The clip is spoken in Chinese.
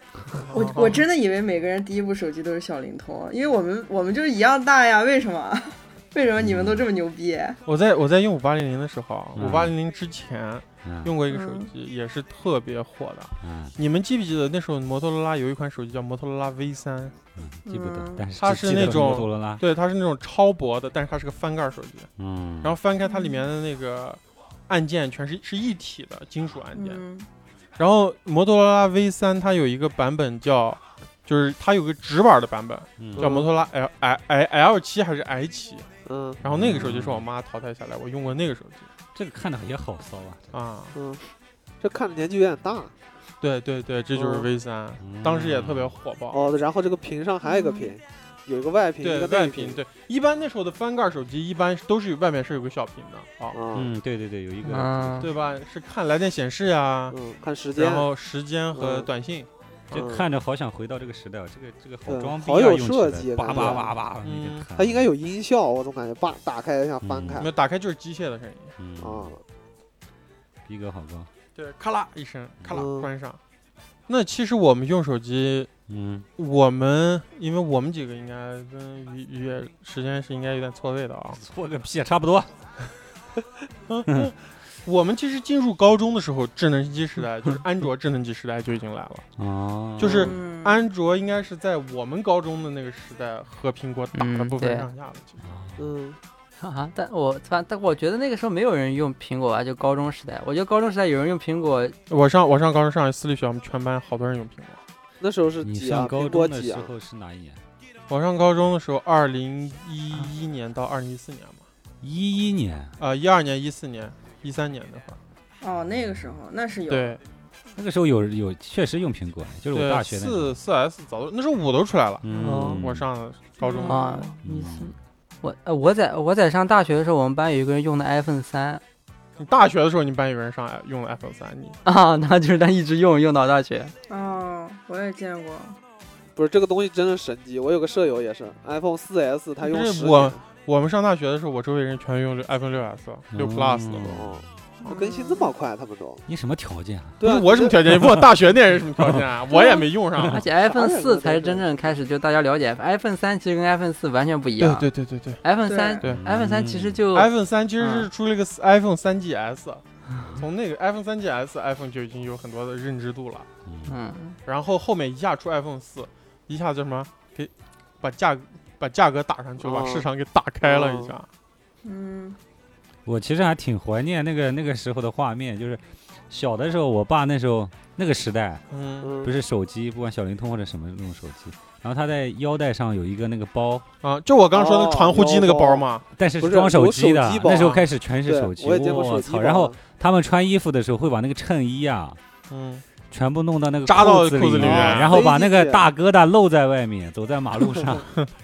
我我真的以为每个人第一部手机都是小灵通，因为我们我们就是一样大呀，为什么？ 为什么你们都这么牛逼？我在我在用五八零零的时候，嗯五八零零之前嗯用过一个手嗯机，也是特别火的。嗯你们记不记得那时候摩托罗拉有一款手机叫摩托罗拉 V 三？嗯记不得嗯，但是它记是记得那有种摩托罗拉，对，它是那种超薄的，但是它是个翻盖手机。嗯，然后翻开它里面的那个按键，全是是一体的金属按键。嗯，然后摩托罗拉 V 三它有一个版本叫，就是它有个直板的版本嗯叫摩托罗拉 L I I L 七还是 I 七？嗯然后那个手机是我妈淘汰下来，我用过那个手机这个看着也好骚啊，啊。嗯，这看着年纪有点大对对对，这就是嗯 V 三，当时也特别火爆。哦。然后这个屏上还有一个屏，有一个外哦屏，一对个外内屏，对，一般那时候的翻盖手机一般都是有外面是有个小屏的啊，啊，嗯，对对对，有一个，啊，对吧？是看来电显示啊呀，嗯，看时间然，后时间和嗯短信，就嗯看着好想回到这个时代，哦，这个这个好对装逼好啊，有用起设来计叭感叭觉叭叭，嗯它它应该有音效，我总感觉叭打开一下翻开没有打开就是机械的声音，啊嗯，，逼格好高，对，咔啦一声，咔啦嗯关上。那其实我们用手机，嗯我们因为我们几个应该跟于于也时间是应该有点错位的啊。嗯错个屁，差不多， 我们其实进入高中的时候，智能机时代就是安卓智能机时代就已经来了。哦， 就是嗯，安卓应该是在我们高中的那个时代和苹果打的嗯不分对上下的。其实嗯，啊，但我但但我觉得那个时候没有人用苹果啊，就高中时代，我觉得高中时代有人用苹果，我上我上高中上私立学校，我们全班好多人用苹果。那时候是你几啊？上高苹果中的几时啊？候是哪一年？我上高中的时候，二零一一年到二零一四年吧，一一年，啊，一二年、一四年、一三年那会儿，哦，那个时候那是有，对那个时候有有确实用苹果，就是我对，大学那四四 S 早都那时候五都出来了，嗯我上的高中啊嗯你是我呃我在我在上大学的时候，我们班有一个人用的 iPhone 三 你大学的时候，你班有人上用了 iPhone 三，你啊，那就是他一直用用到大学，哦，我也见过，不是这个东西真的神机，我有个舍友也是 iPhone 四 S，他用不是十我年，我们上大学的时候，我周围人全用 iPhone 六 S、六啊 Plus 了。哦，他更新这么快，他们都你什么条件啊？不对是啊，我什么这条件？你问我大学那人什么条件 啊？我也没用上。而且人 iPhone 了四才这是是真正开始就大家了解 iPhone 三，其实跟 iPhone 四完全不一对哎样。对对对对嗯 iPhone 三对嗯，iPhone 三其实就，iPhone 三其实嗯是出了一个 iPhone 三 GS，从那个 iPhone 三 GS，iPhone 就已经有很多的认知度了。嗯嗯然后后面一下出 iPhone 四，一下叫什么？给把价把价格打上去，把哦市场给打开了一下。嗯，我其实还挺怀念那个那个时候的画面，就是小的时候，我爸那时候那个时代，嗯不嗯是手机，不管小灵通或者什么那种手机，然后他在腰带上有一个那个包，啊，就我刚刚说那哦传呼机那个包嘛，但是不是装有机的手机，包啊那时候开始全是对手机，我也见过我手机操！包然后他们穿衣服的时候会把那个衬衣啊。嗯，全部弄到那个扎到子裤子里里面面然后把那飞个进去大疙瘩露在外面，走在马 路上。